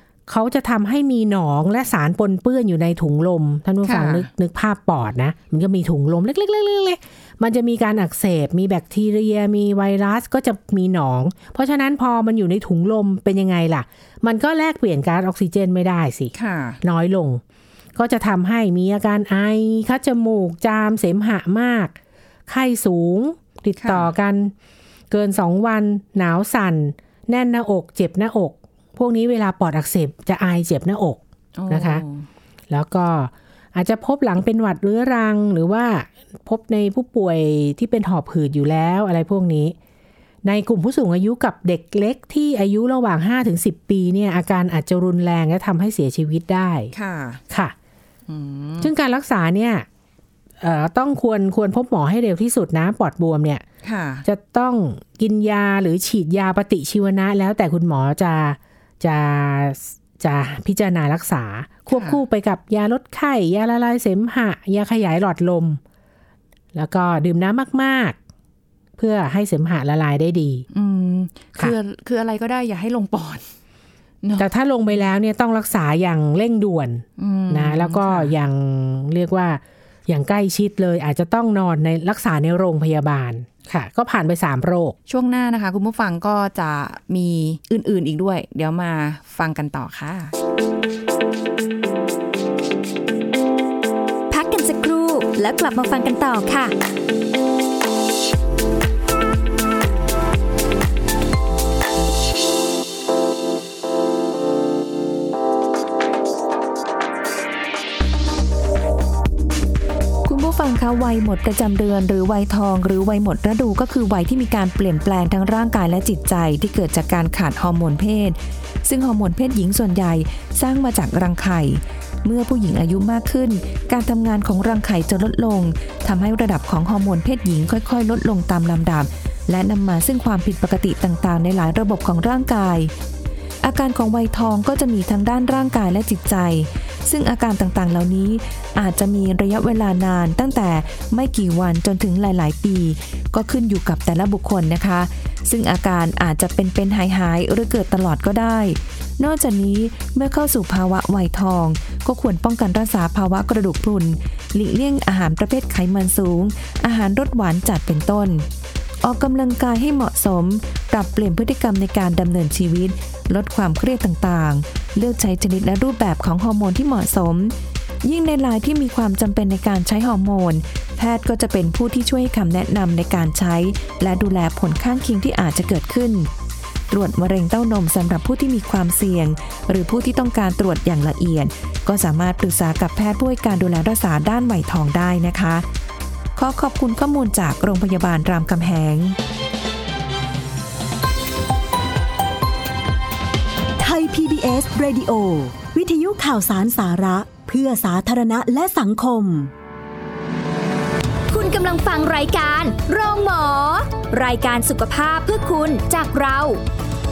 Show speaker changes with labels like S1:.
S1: เขาจะทำให้มีหนองและสารปนเปื้อนอยู่ในถุงลม ท่านผู้ฟังนึกนึกภาพปอดนะ มันก็มีถุงลมเล็กๆๆๆๆมันจะมีการอักเสบ มีแบคทีเรีย มีไวรัสก็จะมีหนอง เพราะฉะนั้นพอมันอยู่ในถุงลมเป็นยังไงล่ะ มันก็แลกเปลี่ยนก๊าซออกซิเจนไม่ได้สิ
S2: ค่ะ
S1: น้อยลง ก็จะทำให้มีอาการไอ คัดจมูก จาม เสมหะมาก ไข้สูง ติดต่อกัน เกิน 2 วัน หนาวสั่น แน่นหน้าอก เจ็บหน้าอก พวกนี้เวลาปอดอักเสบจะไอเจ็บหน้าอก นะคะ แล้วก็อาจจะพบหลังเป็นหวัดเรื้อรัง หรือว่าพบในผู้ป่วยที่เป็นหอบหืดอยู่แล้วอะไรพวกนี้ ในกลุ่มผู้สูงอายุกับเด็กเล็กที่อายุระหว่าง 5-10 ปีเนี่ยอาการอาจจะรุนแรงและทำให้เสียชีวิตได้
S2: ค่ะ
S1: ค่ะ
S2: อืม
S1: ซึ่งการรักษาเนี่ย เอ่อต้องควรควรพบหมอให้เร็วที่สุดนะปอดบวมเนี่ย
S3: ค่ะ
S1: จะต้องกินยาหรือฉีดยาปฏิชีวนะ แล้วแต่คุณหมอจะจะจะพิจารณารักษา ควบคู่ไปกับยาลดไข้ ยาละลายเสมหะ ยาขยายหลอดลม แล้วก็ดื่มน้ำมากๆ เพื่อให้เสมหะละลายได้ดี
S2: อืม
S1: ค่ะ
S2: คือคืออะไรก็ได้อย่าให้ลงปอดเนอะ
S1: แต่ถ้าลงไปแล้วเนี่ยต้องรักษาอย่างเร่งด่วน
S2: อืม
S1: นะแล้วก็อย่างเรียกว่าอย่างใกล้ชิดเลยอาจจะต้องนอนในรักษาในโรงพยาบาลค่ะ ก็ผ่านไปสามโรค
S2: ช่วงหน้านะคะ คุณผู้ฟังก็จะมีอื่น ๆอีกด้วย เดี๋ยวมาฟังกันต่อค่ะ
S4: พักกันสักครู่แล้วกลับมาฟังกันต่อค่ะ
S5: คุณผู้ฟังคะวัยหมดประจำเดือนหรือวัยทอง หรือวัยหมดฤดูก็คือวัยที่มีการเปลี่ยนแปลงทั้งร่างกายและจิตใจที่เกิดจากการขาดฮอร์โมนเพศ ซึ่งฮอร์โมนเพศหญิงส่วนใหญ่สร้างมาจากรังไข่ เมื่อผู้หญิงอายุมากขึ้น การทำงานของรังไข่จะลดลงทำให้ระดับของฮอร์โมนเพศหญิงค่อยๆ ลดลงตามลำดับ และนำมาซึ่งความผิดปกติต่างๆ ในหลายระบบของร่างกาย อาการของวัยทองก็จะมีทั้งด้านร่างกายและจิตใจ ซึ่งอาการต่างๆ เหล่านี้อาจจะมีระยะเวลานานตั้งแต่ไม่กี่วันจนถึงหลาย ๆ ปี ก็ขึ้นอยู่กับแต่ละบุคคลนะคะ ซึ่งอาการอาจจะเป็นเป็นหายหายๆหรือเกิดตลอดก็ได้ นอกจากนี้เมื่อเข้าสู่ภาวะวัยทอง ก็ควรป้องกันรักษาภาวะกระดูกพรุนหลีกเลี่ยงอาหารประเภทไขมันสูง อาหารรสหวานจัดเป็นต้น ออกกำลังกายให้เหมาะสม ปรับเปลี่ยนพฤติกรรมในการดำเนินชีวิต ลดความเครียดต่างๆ เลือกใช้ชนิดและรูปแบบของฮอร์โมนที่เหมาะสม ยิ่งในรายที่มีความจำเป็นในการใช้ฮอร์โมน แพทย์ก็จะเป็นผู้ที่ช่วยให้คำแนะนำในการใช้ และดูแลผลข้างเคียงที่อาจจะเกิดขึ้น ตรวจมะเร็งเต้านมสำหรับผู้ที่มีความเสี่ยง หรือผู้ที่ต้องการตรวจอย่างละเอียด ก็สามารถปรึกษากับแพทย์ผู้ให้การดูแลรักษาด้านไหวทองได้นะคะ ขอขอบคุณข้อมูลจากโรงพยาบาลรามคำแหง
S6: ไทย PBS Radio วิทยุข่าวสารสาระ เพื่อสาธารณะและสังคม
S4: คุณกำลังฟังรายการโรงหมอ รายการสุขภาพเพื่อคุณจากเรา